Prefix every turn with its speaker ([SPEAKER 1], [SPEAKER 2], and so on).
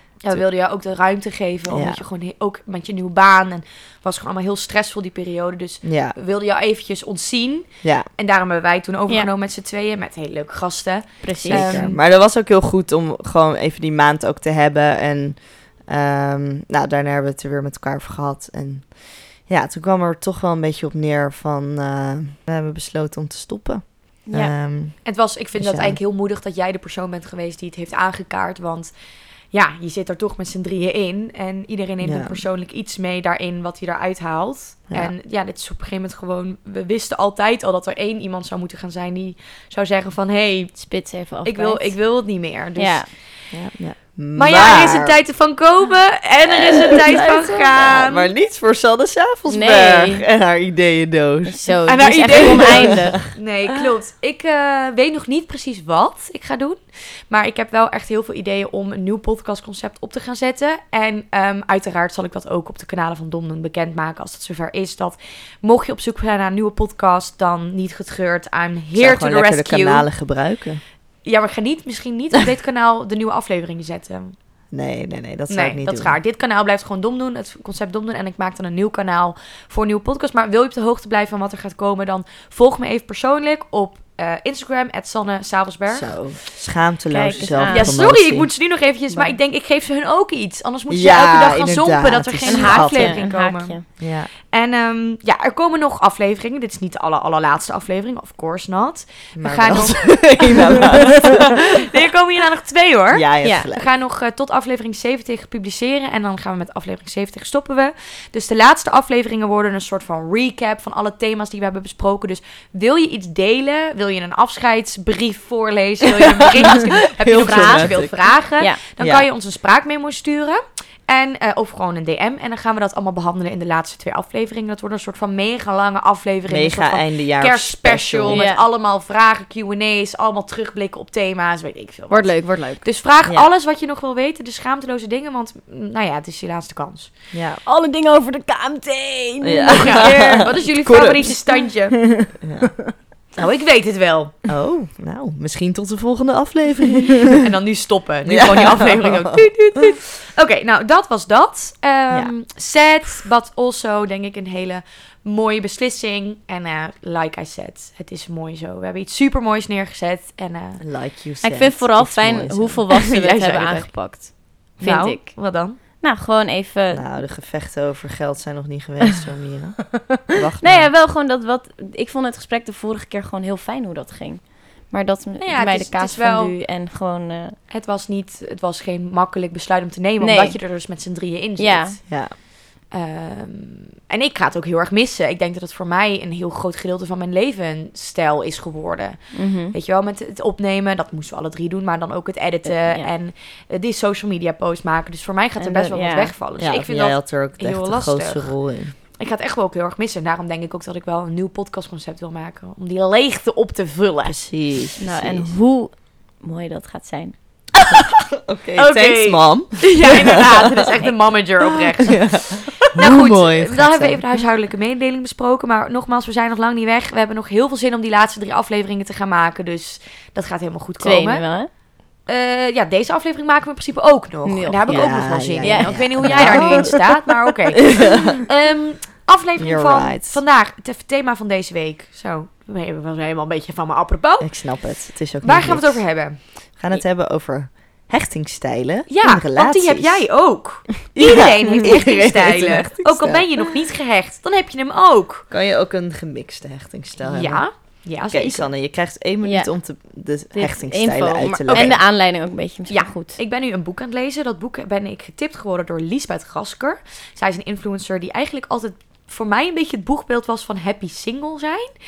[SPEAKER 1] Ja, we wilden jou ook de ruimte geven.
[SPEAKER 2] Ja.
[SPEAKER 1] Omdat je gewoon he- ook met je nieuwe baan. En was gewoon allemaal heel stressvol die periode. Dus
[SPEAKER 2] Ja,
[SPEAKER 1] we wilden jou eventjes ontzien.
[SPEAKER 2] ja
[SPEAKER 1] En daarom hebben wij toen overgenomen met z'n tweeën. Met hele leuke gasten.
[SPEAKER 3] precies.
[SPEAKER 1] Ehm,
[SPEAKER 2] zeker. maar dat was ook heel goed om gewoon even die maand ook te hebben. En ehm, nou, daarna hebben we het er weer met elkaar over gehad. En ja, toen kwam er toch wel een beetje op neer van eh, we hebben besloten om te stoppen.
[SPEAKER 3] ja.
[SPEAKER 2] Ehm,
[SPEAKER 1] Het was, ik vind dat
[SPEAKER 2] Dus ja.
[SPEAKER 1] eigenlijk heel moedig dat jij de persoon bent geweest die het heeft aangekaart. Want ja, je zit er toch met z'n drieën in. En iedereen neemt
[SPEAKER 2] Ja.
[SPEAKER 1] ook persoonlijk iets mee daarin wat hij eruit haalt.
[SPEAKER 2] Ja.
[SPEAKER 1] En ja, dit is op een gegeven moment gewoon... We wisten altijd al dat er één iemand zou moeten gaan zijn die zou zeggen van... Hé, hey,
[SPEAKER 3] Spits even af.
[SPEAKER 1] ik, wil, ik wil het niet meer. Dus,
[SPEAKER 3] Ja.
[SPEAKER 1] Maar ja, er is een tijd van komen en er is een tijd van
[SPEAKER 2] Ja,
[SPEAKER 1] gaan.
[SPEAKER 2] maar niet voor Sanne Savelsberg
[SPEAKER 3] Nee.
[SPEAKER 2] en haar ideeëndoos.
[SPEAKER 3] Zo, dus
[SPEAKER 1] En
[SPEAKER 3] en
[SPEAKER 1] haar
[SPEAKER 3] is echt
[SPEAKER 1] ideeën.
[SPEAKER 3] oneindig.
[SPEAKER 1] Nee,
[SPEAKER 2] Ah.
[SPEAKER 1] klopt. Ik eh, weet nog niet precies wat ik ga doen. Maar ik heb wel echt heel veel ideeën om een nieuw podcastconcept op te gaan zetten. En ehm, uiteraard zal ik dat ook op de kanalen van Domden bekendmaken als dat zover is. Dat mocht je op zoek zijn naar een nieuwe podcast, dan niet getreurd. I'm here to the
[SPEAKER 2] lekker
[SPEAKER 1] rescue.
[SPEAKER 2] de kanalen gebruiken.
[SPEAKER 1] Ja, maar ik ga niet, misschien niet op dit kanaal de nieuwe afleveringen zetten.
[SPEAKER 2] Nee, nee, nee, dat zou
[SPEAKER 1] nee,
[SPEAKER 2] ik niet
[SPEAKER 1] dat
[SPEAKER 2] doen.
[SPEAKER 1] is raar. Dit kanaal blijft gewoon Dom doen, het concept Dom doen. En ik maak dan een nieuw kanaal voor een nieuwe podcast. Maar wil je op de hoogte blijven van wat er gaat komen, dan volg me even persoonlijk op eh, Instagram, Sanne Savelsberg.
[SPEAKER 2] Zo, schaamteloos
[SPEAKER 3] Kijk eens
[SPEAKER 2] zelf.
[SPEAKER 3] aan.
[SPEAKER 1] Ja, sorry, ik
[SPEAKER 2] promotie.
[SPEAKER 1] moet ze nu nog eventjes... Maar ik denk, ik geef ze hun ook iets. Anders moeten ze
[SPEAKER 2] Ja,
[SPEAKER 1] elke dag gaan
[SPEAKER 2] inderdaad,
[SPEAKER 1] zompen... dat er
[SPEAKER 2] het
[SPEAKER 1] geen
[SPEAKER 2] is
[SPEAKER 3] Een
[SPEAKER 1] nieuwe
[SPEAKER 2] schat,
[SPEAKER 3] haakje,
[SPEAKER 1] aflevering
[SPEAKER 3] een
[SPEAKER 1] komen.
[SPEAKER 3] haakje.
[SPEAKER 2] Ja,
[SPEAKER 1] En ehm, ja, er komen nog afleveringen. Dit is niet de aller, allerlaatste aflevering. Of course not.
[SPEAKER 2] maar
[SPEAKER 1] gaan
[SPEAKER 2] wel.
[SPEAKER 1] nog-
[SPEAKER 2] Inderdaad.
[SPEAKER 1] Nee, er komen hierna nog twee, hoor.
[SPEAKER 2] Ja, je hebt
[SPEAKER 3] Ja.
[SPEAKER 1] We
[SPEAKER 2] gelijk.
[SPEAKER 1] gaan nog eh, tot aflevering 70 publiceren. En dan gaan we met aflevering 70 stoppen we. Dus de laatste afleveringen worden een soort van recap van alle thema's die we hebben besproken. Dus wil je iets delen? Wil je een afscheidsbrief voorlezen? Wil je een bericht? heb je
[SPEAKER 2] Heel
[SPEAKER 1] nog vragen?
[SPEAKER 2] dramatic.
[SPEAKER 1] Wil vragen?
[SPEAKER 3] Ja.
[SPEAKER 1] Dan
[SPEAKER 2] Ja.
[SPEAKER 1] kan je ons een spraakmemo sturen. Eh, En, eh, of gewoon een DM. En dan gaan we dat allemaal behandelen in de laatste twee afleveringen. Dat wordt een soort van mega lange aflevering. een soort
[SPEAKER 2] Mega
[SPEAKER 1] van
[SPEAKER 2] eindejaars
[SPEAKER 1] kerstspecial.
[SPEAKER 2] special.
[SPEAKER 1] Met
[SPEAKER 3] Ja.
[SPEAKER 1] allemaal vragen, Q&A's. Allemaal terugblikken op thema's. Weet ik veel. wat.
[SPEAKER 3] Wordt leuk, wordt leuk.
[SPEAKER 1] Dus vraag
[SPEAKER 2] Ja.
[SPEAKER 1] alles wat je nog wil weten. De schaamteloze dingen. Want, mm, nou ja, het is je laatste kans.
[SPEAKER 2] Ja.
[SPEAKER 3] Alle dingen over de KMT.
[SPEAKER 2] Ja.
[SPEAKER 1] Nog een keer. Wat is jullie
[SPEAKER 2] Corrupt.
[SPEAKER 1] favoriete standje?
[SPEAKER 2] Ja.
[SPEAKER 1] Nou, ik weet het wel.
[SPEAKER 2] Oh, nou, misschien tot de volgende aflevering.
[SPEAKER 1] En dan nu stoppen. Nu
[SPEAKER 2] Ja.
[SPEAKER 1] gewoon die aflevering ook. Tuut, tuut, tuut. Oké, nou dat was dat. Ehm, Sad, but also denk ik een hele mooie beslissing. En eh, like I said, het is mooi zo. We hebben iets supermoois neergezet. En, eh,
[SPEAKER 2] Like you
[SPEAKER 3] Ik vind vooral
[SPEAKER 2] Iets
[SPEAKER 3] fijn
[SPEAKER 2] moois,
[SPEAKER 3] hoe
[SPEAKER 2] hè?
[SPEAKER 3] volwassenen we
[SPEAKER 1] Jij
[SPEAKER 3] het
[SPEAKER 1] zei
[SPEAKER 3] hebben
[SPEAKER 1] het, hè?
[SPEAKER 3] aangepakt. Vind
[SPEAKER 1] nou,
[SPEAKER 3] ik.
[SPEAKER 1] Wat dan?
[SPEAKER 3] Nou, gewoon even...
[SPEAKER 2] Nou, de gevechten over geld zijn nog niet geweest, hoor, Mira. Wacht
[SPEAKER 3] Nee,
[SPEAKER 2] maar.
[SPEAKER 3] ja, wel gewoon dat wat... Ik vond het gesprek de vorige keer gewoon heel fijn hoe dat ging. Maar dat m-
[SPEAKER 1] ja, het
[SPEAKER 3] bij
[SPEAKER 1] is-
[SPEAKER 3] de
[SPEAKER 1] het
[SPEAKER 3] kaas
[SPEAKER 1] is wel-
[SPEAKER 3] van nu en gewoon... eh,
[SPEAKER 1] Het was, niet, het was geen makkelijk besluit om te nemen,
[SPEAKER 3] Nee.
[SPEAKER 1] omdat je er dus met z'n drieën in zit.
[SPEAKER 3] Ja.
[SPEAKER 2] Ja,
[SPEAKER 1] Ehm, en ik ga het ook heel erg missen. Ik denk dat het voor mij een heel groot gedeelte van mijn levensstijl is geworden.
[SPEAKER 3] mhm.
[SPEAKER 1] Weet je wel, met het opnemen, dat moesten we alle drie doen, maar dan ook het editen
[SPEAKER 3] Eh, ja.
[SPEAKER 1] en eh, die social media post maken. Dus voor mij gaat er
[SPEAKER 3] En
[SPEAKER 1] best
[SPEAKER 3] de-
[SPEAKER 1] wel wat
[SPEAKER 3] ja.
[SPEAKER 1] wegvallen. Dus
[SPEAKER 2] ja
[SPEAKER 1] ik vind
[SPEAKER 2] jij
[SPEAKER 1] dat,
[SPEAKER 2] had er ook
[SPEAKER 1] heel
[SPEAKER 2] echt de
[SPEAKER 1] lastig.
[SPEAKER 2] grootste rol in.
[SPEAKER 1] ik ga het echt wel ook heel erg missen. En daarom denk ik ook dat ik wel een nieuw podcastconcept wil maken, om die leegte op te vullen.
[SPEAKER 2] Precies.
[SPEAKER 3] Nou, en hoe mooi dat gaat zijn.
[SPEAKER 2] Oké,
[SPEAKER 1] Oké.
[SPEAKER 2] thanks, mam.
[SPEAKER 1] ja, inderdaad. Het is echt een manager oprecht. Nou
[SPEAKER 2] Hoe
[SPEAKER 1] goed,
[SPEAKER 2] mooi het
[SPEAKER 1] dan
[SPEAKER 2] gaat
[SPEAKER 1] hebben we
[SPEAKER 2] zijn.
[SPEAKER 1] even de huishoudelijke mededeling besproken. Maar nogmaals, we zijn nog lang niet weg. We hebben nog heel veel zin om die laatste drie afleveringen te gaan maken. Dus dat gaat helemaal goed
[SPEAKER 3] Twee
[SPEAKER 1] komen.
[SPEAKER 3] nu wel, hè?
[SPEAKER 1] Eh, ja, deze aflevering maken we in principe ook nog.
[SPEAKER 3] Nog,
[SPEAKER 1] En daar heb ik
[SPEAKER 2] ja.
[SPEAKER 1] ook nog wel zin
[SPEAKER 2] Ja,
[SPEAKER 1] in.
[SPEAKER 3] ja,
[SPEAKER 1] Want Ik
[SPEAKER 2] ja.
[SPEAKER 1] weet niet hoe jij daar nu in staat, maar oké. Ehm, aflevering
[SPEAKER 2] You're
[SPEAKER 1] van
[SPEAKER 2] right.
[SPEAKER 1] vandaag, het even thema van deze week. Zo, we was helemaal een beetje van mijn apropos.
[SPEAKER 2] Ik snap het. Het is ook
[SPEAKER 1] Waar
[SPEAKER 2] niet
[SPEAKER 1] gaan we het
[SPEAKER 2] niks.
[SPEAKER 1] over hebben?
[SPEAKER 2] We gaan het hebben over hechtingsstijlen in
[SPEAKER 1] Ja,
[SPEAKER 2] relaties.
[SPEAKER 1] want die heb jij ook.
[SPEAKER 2] Ja,
[SPEAKER 1] Iedereen heeft
[SPEAKER 2] iedereen heeft een
[SPEAKER 1] hechtingstijlen.
[SPEAKER 2] hechtingsstijl.
[SPEAKER 1] Ook al ben je nog niet gehecht, dan heb je hem ook.
[SPEAKER 2] Kan je ook een gemixte hechtingsstijl hebben?
[SPEAKER 1] Ja, ja
[SPEAKER 2] Oké,
[SPEAKER 1] zeker.
[SPEAKER 2] Sanne, je krijgt één minuut
[SPEAKER 3] Ja.
[SPEAKER 2] om te, de
[SPEAKER 3] Dit
[SPEAKER 2] hechtingsstijlen
[SPEAKER 3] info,
[SPEAKER 2] uit
[SPEAKER 3] maar-
[SPEAKER 2] te leggen.
[SPEAKER 3] En de aanleiding ook een beetje misschien
[SPEAKER 1] Ja.
[SPEAKER 3] goed.
[SPEAKER 1] Ik ben nu een boek aan het lezen. Dat boek ben ik getipt geworden door Liesbeth Gasker. Zij is een influencer die eigenlijk altijd voor mij een beetje het boegbeeld was van happy single zijn.